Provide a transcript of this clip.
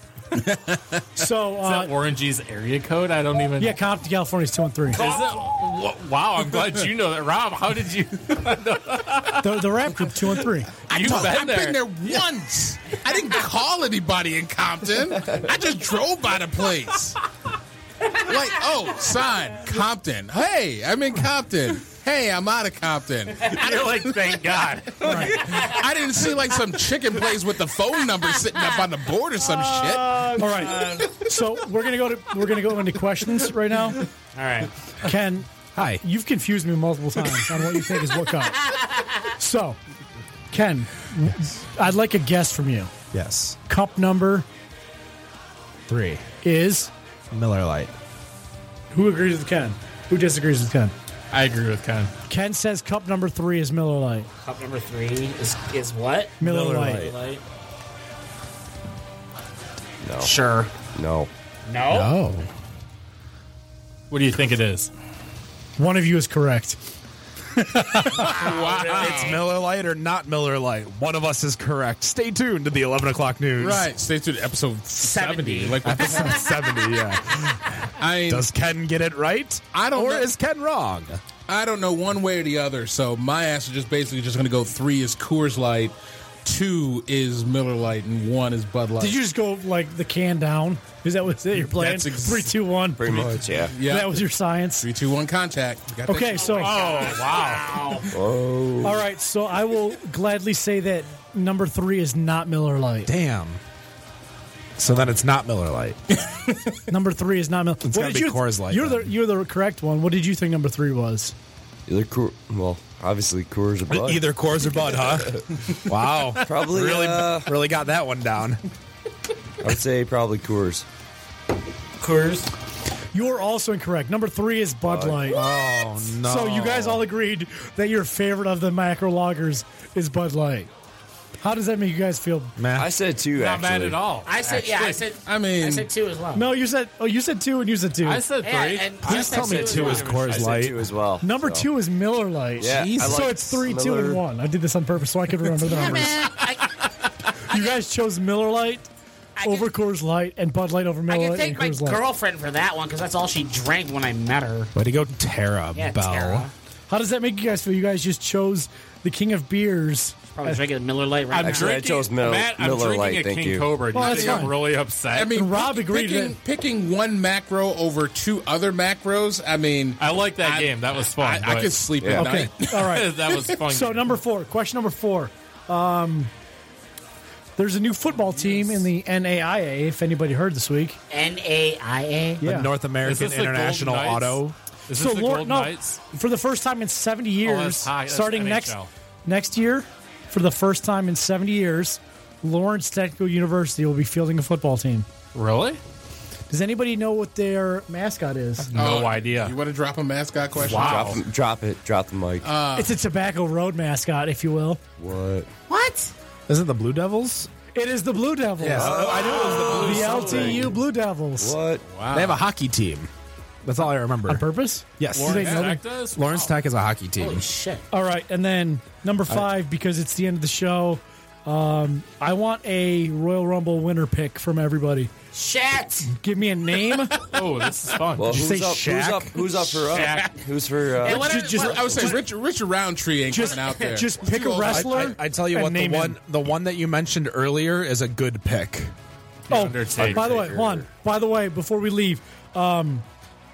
so Is that uh, Orange's area code? I don't even. yeah, Compton, California's two one three. Is that, wa- wow, I'm glad you know that, Rob. How did you? The, the rap group two one three. You've Fuck, been I've been there. there once. I didn't call anybody in Compton. I just drove by the place. Like, oh, sign Compton. Hey, I'm in Compton. Hey, I'm out of Compton. You're like, thank God. I didn't see like some chicken place with the phone number sitting up on the board or some shit. All right. So we're gonna go to we're gonna go into questions right now. All right. Ken, Hi. you've confused me multiple times on what you think is what cup. So, Ken, I'd like a guess from you. Yes, Cup number three is Miller Light. who agrees with Ken? Who disagrees with Ken? I agree with Ken. Ken says cup number three is Miller Lite. Cup number three is is what? Miller, Miller Lite. Lite. Light. No. Sure. No. No. Oh, What do you think it is? One of you is correct. it's Miller Light or not Miller Light. One of us is correct. Stay tuned to the eleven o'clock news. Right. Stay tuned. to Episode 70. 70. Like, what the fuck? Episode seventy. Yeah. I mean, Does Ken get it right? I don't Or know. is Ken wrong? I don't know one way or the other. So my ass is just basically just going to go three is Coors Light, two is Miller Light, and one is Bud Light. Did you just go like the can down? Is that what you're playing? That's ex- three, two, one. Pretty much, yeah. Yeah. That was your science. three, two, one contact? You got that Okay, shit? so Oh. all right, so I will gladly say that number three is not Miller Lite. Damn. So then it's not Miller Light. Number three is not Miller. It's gotta be Coors Light, You're then. the you're the correct one. What did you think number three was? Either Coor, well, obviously Coors or Bud. Either Coors or Bud, huh? wow. Probably, really, uh, really got that one down. I would say probably Coors. Coors. You're also incorrect. Number three is Bud Light. Oh no! So you guys all agreed that your favorite of the macro loggers is Bud Light. How does that make you guys feel? man, I said two, Not actually. mad at all. I said yeah. I said I mean- I said two as well. No, you said oh you said two and you said two. I said three. Yeah, and I Please said tell me as two well. is Coors I said Light. two as well. Number so. two is Miller Lite. Yeah, I Jesus. so like it's three, two, Miller. and one. I did this on purpose so I could remember the numbers. Man, I, You guys chose Miller Lite I over can, Coors Light and Bud Light over I Miller can Lite and thank my Coors Light. girlfriend for that one because that's all she drank when I met her. way to go, Tara Yeah, Bell. Tara. How does that make you guys feel? You guys just chose the king of beers. Probably drinking Miller Lite right I'm now. Actually, I drinking, chose Mil- Matt, I'm Miller drinking Lite, a thank King you. Cobra. Well, Now that's that I'm fine. really upset. I mean, Rob pick- agreed Picking, that- picking one macro over two other macros. I mean, I like that game. That was fun. I, I but- could sleep Yeah. at Okay. night. All right. that was fun. So number four, question number four. Um, there's a new football team in the NAIA. If anybody heard this week, N A I A. The Yeah. North Is American this the International Golden Knights? Auto. Is this so the Lord, Golden no, Knights? Oh, for the first time in 70 years, that's high. That's starting next NHL. next year, for the first time in 70 years, Lawrence Technical University will be fielding a football team. Really? Does anybody know what their mascot is? No Oh, idea. You want to drop a mascot question? Wow. Drop, drop it. Drop the mic. it's a Tobacco Road mascot, if you will. what? What? Isn't the Blue Devils? It is the Blue Devils. I knew it was The LTU Blue Devils. What? They have a hockey team. That's all I remember. On purpose? Yes. Do they Lawrence know Tech them? does? Lawrence Tech is a hockey team. Holy shit. All right. And then number five, because it's the end of the show, Um, I want a Royal Rumble winner pick from everybody. Shit! Give me a name. Oh, this is fun. Well, you who's say up, who's Shaq? up? Who's up for up? Shaq. Who's for? Uh, Hey, what are- what- I would say Richard, Richard Roundtree ain't just coming out there. just pick a Too old. I, wrestler. I- I tell you and what, the name one him. the one that you mentioned earlier is a good pick. Oh, Undertaker. by the way, Juan. By the way, before we leave, um,